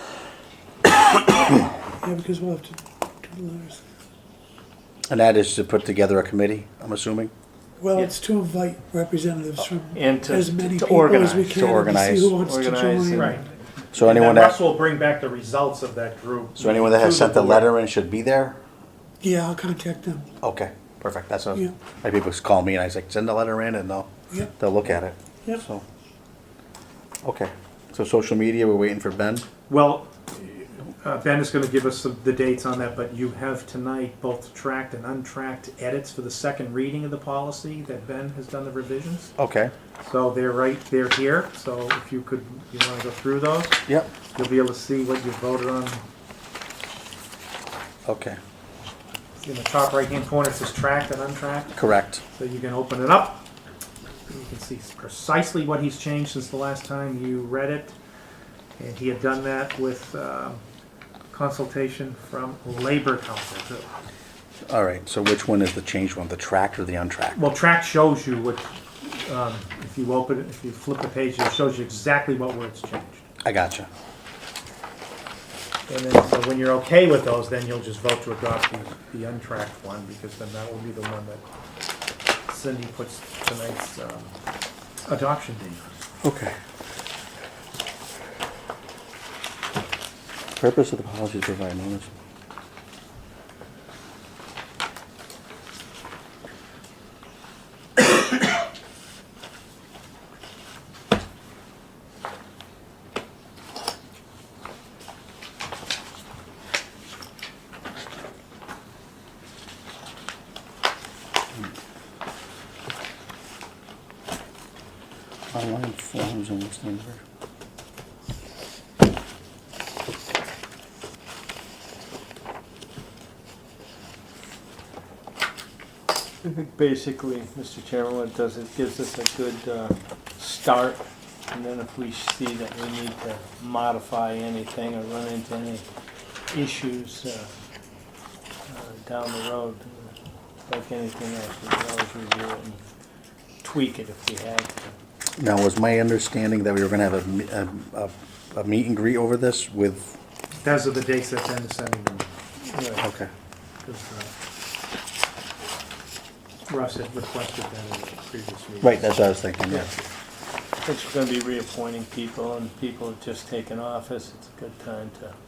Yeah, because we'll have to do the letters. And that is to put together a committee, I'm assuming? Well, Yeah. it's to invite representatives from And to- as many to people organize, as we to can and to organize. see who wants to Organize join. and- Right. So And then anyone that, Russ will bring back the results of that group. so anyone that has to sent the board. letter in should be there? Yeah, I'll contact them. Okay, perfect, that's what, Yeah. like people just call me and I was like, send the letter in and they'll, Yeah. they'll look at it. Yeah. So, okay, so social media, we're waiting for Ben? Well, uh, Ben is going to give us the, the dates on that, but you have tonight both tracked and untracked edits for the second reading of the policy that Ben has done the revisions. Okay, So they're right, they're here. So if you could, you want to go through those, yep, you'll be able to see what you voted on. okay, In the top right-hand corner, it says tracked and untracked. correct. So you can open it up. You can see precisely what he's changed since the last time you read it. And he had done that with um, consultation from Labor Council. too. All right, so which one is the changed one, the tracked or the untracked? Well, track shows you what, um, if you open it, if you flip the page, it shows you exactly what words changed. I gotcha. And then, so when you're okay with those, then you'll just vote to adopt the, the untracked one, because then that will be the one that Cindy puts tonight's um, adoption date on. Okay. Purpose of the policy is to provide notice. Online forms and listings are. I think basically, Mr. Chairman, what it does, it gives us a good uh, start, and then if we see that we need to modify anything or run into any issues uh, uh, down the road, uh, like anything else, we can always review it and tweak it if we have to. Now, was my understanding that we were gonna have a me- a, a, a meet and greet over this with, Those are the dates that Ben is sending them. Right. okay, Because uh, Russ had requested that in the previous meeting. right, that's what I was thinking, yeah. Yeah. It's going to be reappointing people, and people have just taken office, it's a good time to